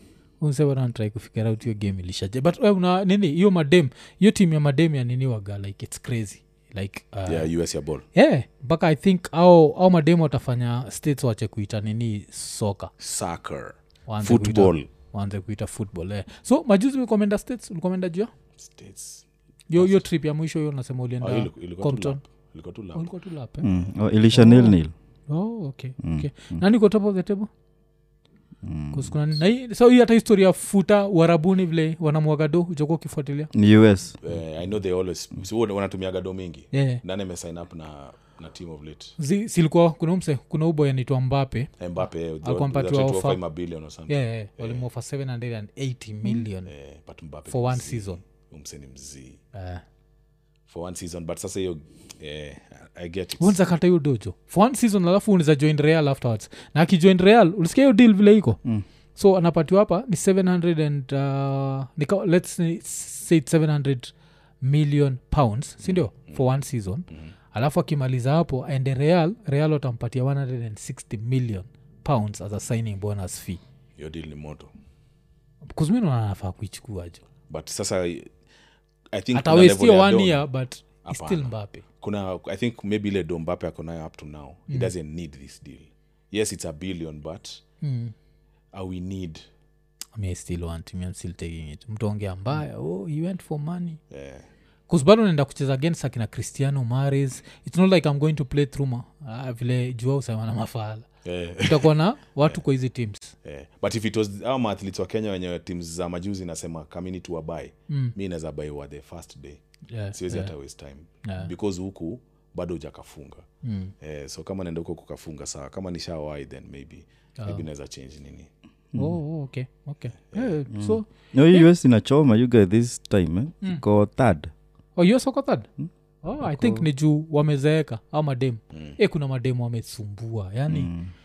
Unsewanatrai kufikira out hiyo game ilishaje. But uh, una nini? Hiyo madem hiyo team ya madem ya nini waga like its crazy. Like uh, yeah, us ya ball. Yeah mpaka i think au, au madem watafanya states wache kuita nini soka soccer. Waanze kuita- football waanze kuita football eh. so majuzi ulikomenda states? Ulikomenda jua? States. Hiyo trip ya mwisho hiyo nasema Oh, ulienda tu Compton. Ilikuwa tu lap. Oh, ilikuwa tu lap, eh? Mm. Oh, ilisha nil nil oh, okay, okay. nani ko top of the table? So hii hata historia ya futa uharabuni vile wanamwagado uchokuwa ukifuatilia? Ni us Eh, i know they always so wana- wanatumiaga mingi. Yeah. nani amesign up na na team of late? Zi- silikuwa kuna mse kuna uboy anaitwa mbape mbape Alikuwa mpatiwa offer. billion or something. Yeah, yeah. walimwofa 780 million Eh, but for one season. Umse ni mzii Eh. for one season but sasa hiyo eh, i get it. Unza kata hiyo dojo for one season alafu unaweza join real afterwards. Na akijoin real ulisikia hiyo deal vile iko? Mm. so anapatiwa hapa ni 700 and uh, nika, let's say say it's 700 million pounds sindio for one season. Alafu akimaliza hapo aende real real watampatia 160 million pounds as a signing bonus fee. Hiyo deal ni moto. Kuzumina anafaa kuichukuajo but sasa i atawestia one year but it's Hapana. still kuna i think maybe ile do mbape ako nayo up to now. He doesn't need this deal. Yes it's a billion but mm. uh, we need I still want me I'm still taking it. Mtaongea mbaya. Oh he went for money. Yeah. Bado naenda kucheza against akina cristiano mares its not like i'm going to play through ma uh, vile jua usema na mafala. Eh, utakuwa na watu kwa hizi teams. Yeah. but if it was au maathletes wa kenya wenye teams za majuzi nasema kamini tu wabai Mm. mi naweza bai wa the first day yeah, siwezi yeah. hata waste time. Yeah. because huku bado ujakafunga Mm. eh, so kama naenda huko kukafunga sawa kama nishawai then maybe maybe naweza change nini. Oh, oh, okay okay. Yeah, so no hii us inachoma you guys this time eh? iko third. Oh, soko third? Oh, i think ni juu wamezeeka au mademu mm. e kuna mademu wamesumbua yani mm.